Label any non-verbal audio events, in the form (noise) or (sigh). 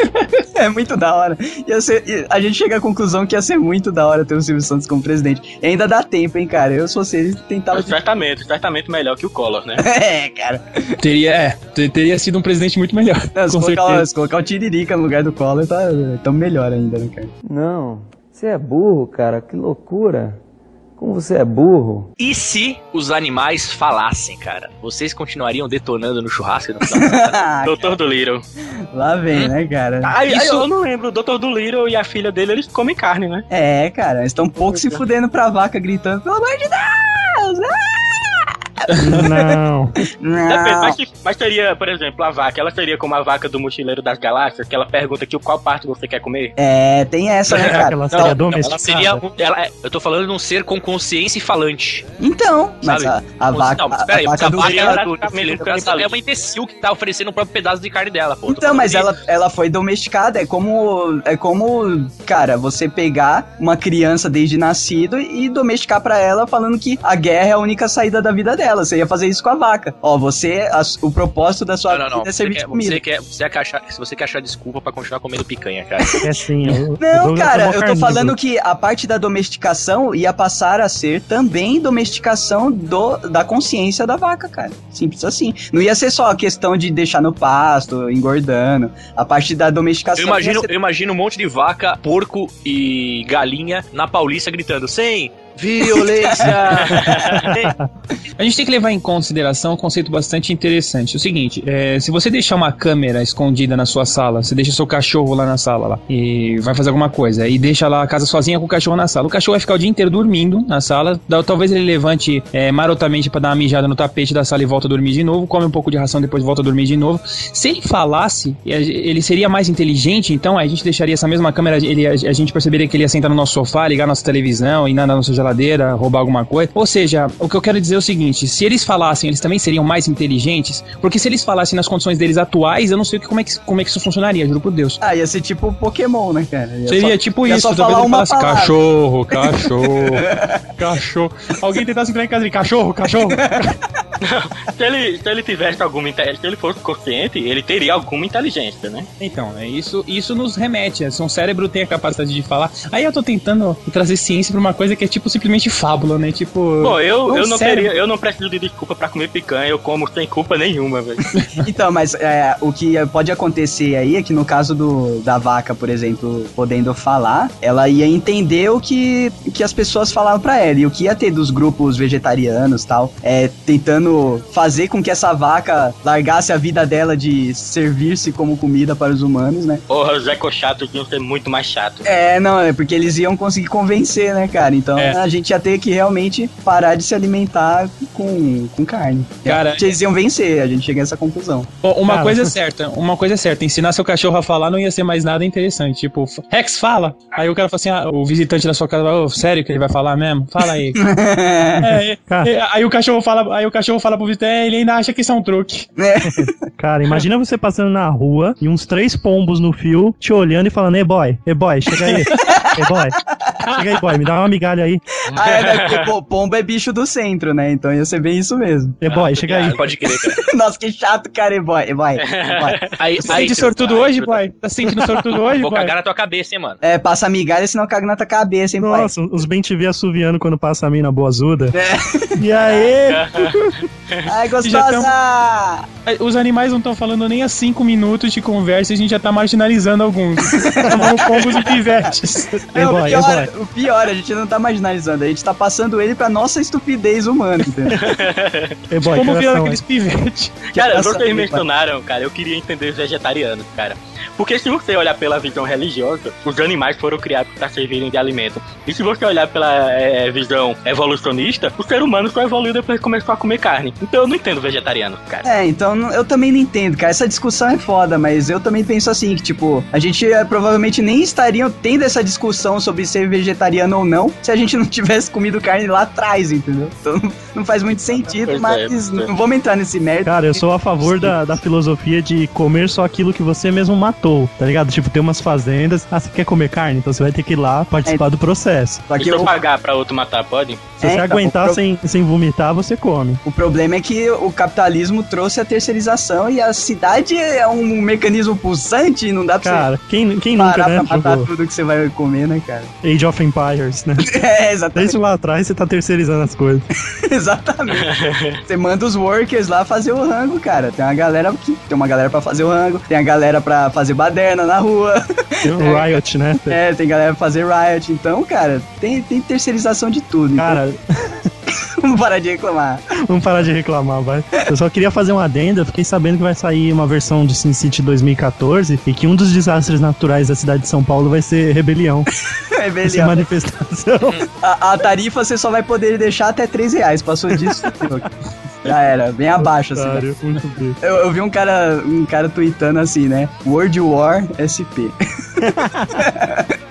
é muito da hora. Ia ser- e a gente chega à conclusão que ia ser muito da hora ter o Silvio Santos como presidente. E ainda dá tempo, hein, cara? Eu, se você tentava... Certamente, certamente melhor que o Collor, né? (laughs) é, cara. Teria, é, ter- teria sido um presidente muito melhor. Não, se, (laughs) com colocar, certeza. o- se colocar o Tiririca no lugar do Collor, tá tão melhor ainda, né, cara? Não, você é burro, cara, que loucura. Como você é burro. E se os animais falassem, cara? Vocês continuariam detonando no churrasco? Não, (laughs) não. Doutor do Little. Lá vem, né, Tá. cara? Ah, eu não lembro. O Doutor do Little e a filha dele, eles comem carne, né? É, cara, eles estão pouco se fudendo pra vaca, gritando, pelo amor de Deus! Não. Tá Ah! Não. Depende, mas, se- mas seria, por exemplo, a vaca. Ela seria como a vaca do Mochileiro das Galáxias, que ela pergunta aqui qual parte você quer comer. É, tem essa, (laughs) né, cara? Aquela seria Ela domesticada. seria. um- ela é- eu tô falando de um ser com consciência e falante. Então, mas a, Sabe? a Não, vaca, mas a, peraí, a vaca a do vaca Rio- era era do- praticamente do- um cara ela é uma falante. imbecil que tá oferecendo o próprio pedaço de carne dela, pô. Tô Então, falando mas de- ela, ela foi domesticada, é como é como, cara, você pegar uma criança desde nascido e domesticar pra ela falando que a guerra é a única saída da vida dela. Você ia fazer isso com a vaca. Ó, você a su- o propósito da sua Não, não, vida não. é Você servir quer, de comida. você quer, você quer achar, se você quer achar desculpa pra continuar comendo picanha, cara. É assim, o- o Não, Douglas é cara, mó eu tô carnívoro. falando que a parte da domesticação ia passar a ser também domesticação do, da consciência da vaca, cara. Simples assim. Não ia ser só a questão de deixar no pasto, engordando. A parte da domesticação. Eu imagino, ia ser- eu imagino um monte de vaca, porco e galinha na Paulista gritando sem violência. A gente tem que levar em consideração um conceito bastante interessante. O seguinte, é, se você deixar uma câmera escondida na sua sala, você deixa seu cachorro lá na sala lá e vai fazer alguma coisa e deixa lá a casa sozinha com o cachorro na sala. O cachorro vai ficar o dia inteiro dormindo na sala, dá- talvez ele levante é, marotamente pra dar uma mijada no tapete da sala e volta a dormir de novo, come um pouco de ração depois volta a dormir de novo. Se ele falasse, e a- ele seria mais inteligente, então a gente deixaria essa mesma câmera, ele, a, a gente perceberia que ele ia sentar no nosso sofá, ligar nossa televisão, ir na, na nossa geladeira, roubar alguma coisa. Ou seja, o que eu quero dizer é o seguinte: se eles falassem, eles também seriam mais inteligentes, porque se eles falassem nas condições deles atuais, eu não sei o que- como é que, como é que isso funcionaria, juro por Deus. Ah, ia ser tipo Pokémon, né, cara? Ia Seria só- tipo ia isso, só talvez falar ele uma falasse palavra. (laughs) cachorro, cachorro, cachorro. Alguém tentasse entrar em casa de cachorro, cachorro. Se ele, se ele tivesse alguma inteligência, se ele fosse consciente, ele teria alguma inteligência, né? Então, é isso, isso nos remete. é, Se um cérebro tem a capacidade de falar. Aí eu tô tentando trazer ciência pra uma coisa que é tipo simplesmente fábula, né? Tipo. Bom, eu, Não, eu não sério. teria, eu não preciso de desculpa pra comer picanha, eu como sem culpa nenhuma, velho. Então, mas é, o que pode acontecer aí é que no caso do, da vaca, por exemplo, podendo falar, ela ia entender o que, o que as pessoas falavam pra ela. E o que ia ter dos grupos vegetarianos e tal, é, tentando fazer com que essa vaca largasse a vida dela de servir-se como comida para os humanos, né? Porra, os ecochatos iam ser muito mais chato. É, não, é porque eles iam conseguir convencer, né, cara? Então É. a gente ia ter que realmente parar de se alimentar com, com carne. Cara, Realmente eles iam vencer, a gente chega a essa conclusão. Bom, uma Cara. coisa é certa, uma coisa é certa, ensinar seu cachorro a falar não ia ser mais nada interessante. Tipo, Rex fala. Aí o cara fala assim, ah, o visitante da sua casa, vai, "Ô, sério que ele vai falar mesmo? Fala (laughs) aí. É, é, Cara. é, aí o cachorro fala, aí o cachorro fala pro visitante, "É, ele ainda acha que isso é um truque. Cara, imagina você passando na rua e uns três pombos no fio te olhando e falando: Ei, boy, ei, boy, chega aí. Ei, boy, chega aí, boy, me dá uma migalha aí. Ah, é, né? Porque pô, pombo é bicho do centro, né? Então ia ser bem isso mesmo. (laughs) Ei, boy, chega aí. Pode crer, cara. Nossa, que chato, cara, e boy, e boy, e (laughs) boy. Aí, Tá sentindo sortudo hoje, pai? Tá (laughs) sentindo sortudo hoje, Vou pai? cagar na tua cabeça, hein, mano. É, passa migalha, senão caga na tua cabeça, hein, pai. Nossa, os bem te vê assoviando quando passa a mina boazuda. E aí? Ai, Já gostosa! tamo- Os animais não estão falando nem há cinco minutos de conversa e a gente já tá marginalizando alguns. um Chamando pombos e pivetes. Ei, Não, o, É boy, ei, pior, boy. o pior, a gente não tá marginalizando, a gente tá passando ele pra nossa estupidez humana, entendeu? Ei, É, boy, Como coração, viraram hein? aqueles pivetes? Cara, Nossa, vocês meu pai. mencionaram, cara, eu queria entender os vegetarianos, cara. Porque se você olhar pela visão religiosa, os animais foram criados para servirem de alimento. E se você olhar pela é, visão evolucionista, o ser humano só evoluiu depois que começou a comer carne. Então eu não entendo vegetariano, cara. É, então não- eu também não entendo, cara. Essa discussão é foda, mas eu também penso assim, que tipo, a gente eh, provavelmente nem estaria tendo essa discussão sobre ser vegetariano ou não se a gente não tivesse comido carne lá atrás, entendeu? Então não- não faz muito sentido, Pois é, mas pois é. não vamos entrar nesse merda. Cara, eu sou a favor da, da filosofia de comer só aquilo que você mesmo matou, tá ligado? Tipo, tem umas fazendas, ah, você quer comer carne? Então você vai ter que ir lá participar do processo. Só e que se eu eu- pagar pra outro matar, pode? Se É, você então, aguentar pro- sem, sem vomitar, você come. O problema é que o capitalismo trouxe a terceirização e a cidade é um mecanismo pulsante, não dá pra Cara, quem, você quem nunca, parar né, pra matar jogou tudo que você vai comer, né, cara? (laughs) Age of Empires, né? É, exatamente. Desde lá atrás você tá terceirizando as coisas. (laughs) Exatamente. Você manda os workers lá fazer o rango, cara. Tem uma galera que tem uma galera pra fazer o rango, tem a galera pra fazer baderna na rua, Tem o Riot, né? é, tem galera pra fazer riot. Então, cara, tem, tem terceirização de tudo. Cara, Então, (laughs) vamos parar de reclamar. (laughs) Vamos parar de reclamar, vai. Eu só queria fazer um adendo. Eu fiquei sabendo que vai sair uma versão de Sin City 2014 e que um dos desastres naturais da cidade de São Paulo vai ser rebelião, É vai ser beleza. (laughs) manifestação. A, a tarifa você só vai poder deixar até 3 reais. Passou disso. fudeu. Já era, bem abaixo, assim. né? Otário, muito bem. Eu, eu vi um cara, um cara tweetando assim, né? World War SP.